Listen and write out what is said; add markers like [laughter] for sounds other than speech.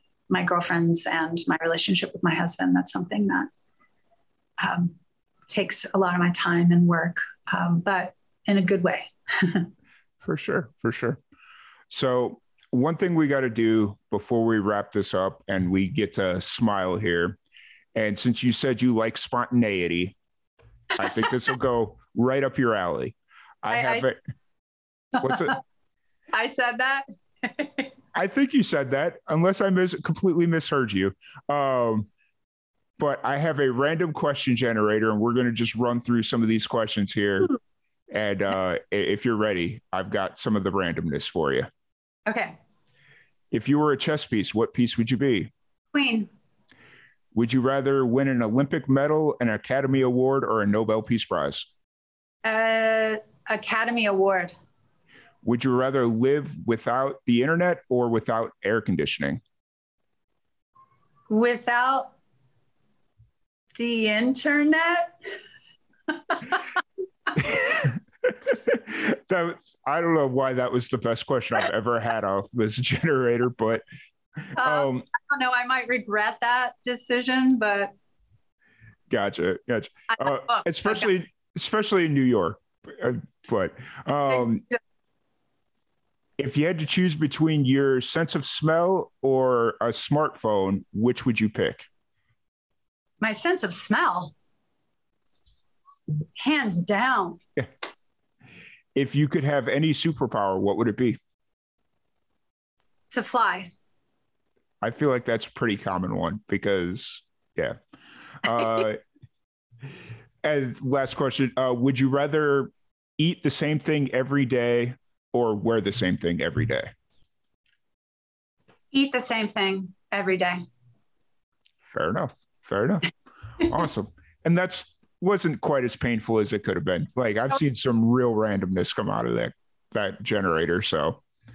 my girlfriends and my relationship with my husband. That's something that um, takes a lot of my time and work, um, but in a good way. [laughs] For sure, for sure. So, one thing we got to do before we wrap this up and we get to smile here, and since you said you like spontaneity, I think this will go [laughs] right up your alley. I, I- have it. What's it? [laughs] I said that. I think you said that, unless I mis- completely misheard you. Um, but I have a random question generator, and we're going to just run through some of these questions here. And uh, if you're ready, I've got some of the randomness for you. okay. If you were a chess piece, what piece would you be? Queen. Would you rather win an Olympic medal, an Academy Award, or a Nobel Peace Prize? Uh, Academy Award. Would you rather live without the internet or without air conditioning? Without The internet? that I don't know why that was the best question I've ever had off this [laughs] generator, but um, um, I don't know. I might regret that decision, but gotcha, gotcha. Uh, especially, especially in New York. Uh, but um, if you had to choose between your sense of smell or a smartphone, which would you pick? My sense of smell, hands down. Yeah. If you could have any superpower, what would it be? To fly. I feel like that's a pretty common one because, yeah. Uh, [laughs] and last question uh, Would you rather eat the same thing every day or wear the same thing every day? Eat the same thing every day. Fair enough. Fair enough. awesome. And that's wasn't quite as painful as it could have been. Like I've seen some real randomness come out of that that generator. So